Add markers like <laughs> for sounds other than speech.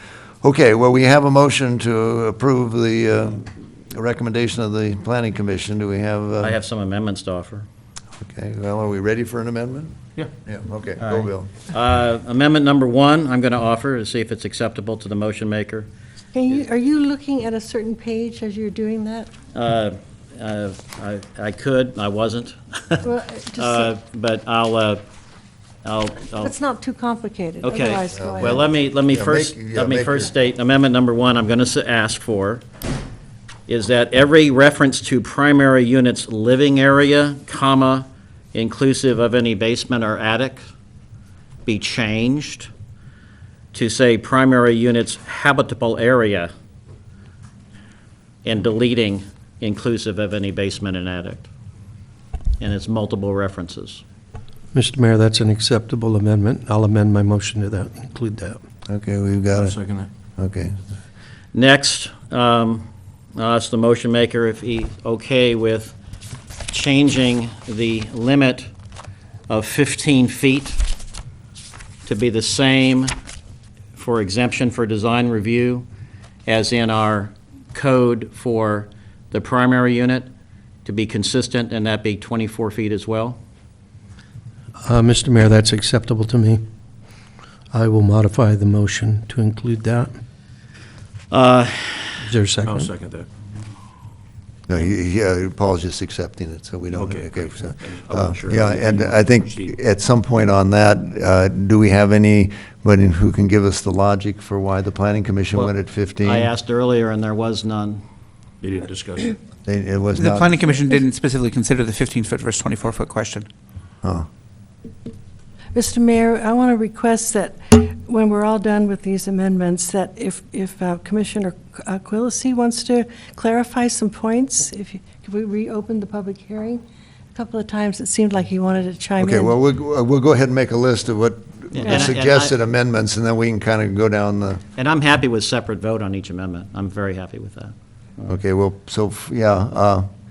Okay, well, we have a motion to approve the uh, recommendation of the planning commission. Do we have? uh, I have some amendments to offer. Okay, well, are we ready for an amendment? Yeah. Yeah, okay, go, Bill. Uh, Amendment number one, I'm going to offer to see if it's acceptable to the motion maker. Can you, are you looking at a certain page as you're doing that? Uh, uh, I I could, I wasn't. <laughs> Well, just- Uh, But I'll, uh, I'll, I'll- That's not too complicated. Oh. okay. Uh, Otherwise, go Well, ahead. let me, let me Yeah, first, make- yeah, let me make first your- state, amendment number one I'm going to ask for is that every reference to primary unit's living area, comma, inclusive of any basement or attic, be changed to say primary unit's habitable area and deleting inclusive of any basement and attic. And it's multiple references. Mr. Mayor, that's an acceptable amendment. I'll amend my motion to that, include that. Okay, we've got I'll it, Second that. okay. Next, um, I'll ask the motion maker if he okay with changing the limit of 15 feet to be the same for exemption for design review as in our code for the primary unit, to be consistent, and that be 24 feet as well? Uh, Mr. Mayor, that's acceptable to me. I will modify the motion to include that. Uh, Is there a second? I'll second that. No, he- he, uh, Paul's just accepting it, so we don't, Okay, okay, so. I wasn't uh, sure. Yeah, and I think Proceed. at some point on that, uh, do we have anybody who can give us the logic for why the planning commission went at 15? I asked earlier, and there was none. They didn't discuss it. It it was The not. planning commission didn't specifically consider the 15-foot versus 24-foot question. huh. Mr. Mayor, I want to request that when we're all done with these amendments, that if, if uh, Commissioner uh, Quilisi wants to clarify some points, if, you- if we reopen the public hearing, a couple of times it seemed like he wanted to chime in. Okay, well, we'll, we'll go ahead and make a list of what Yeah, and the I- and I- suggested amendments, and then we can kind of go down the, And I'm happy with separate vote on each amendment. I'm very happy with that. okay, well, so, f- yeah, uh,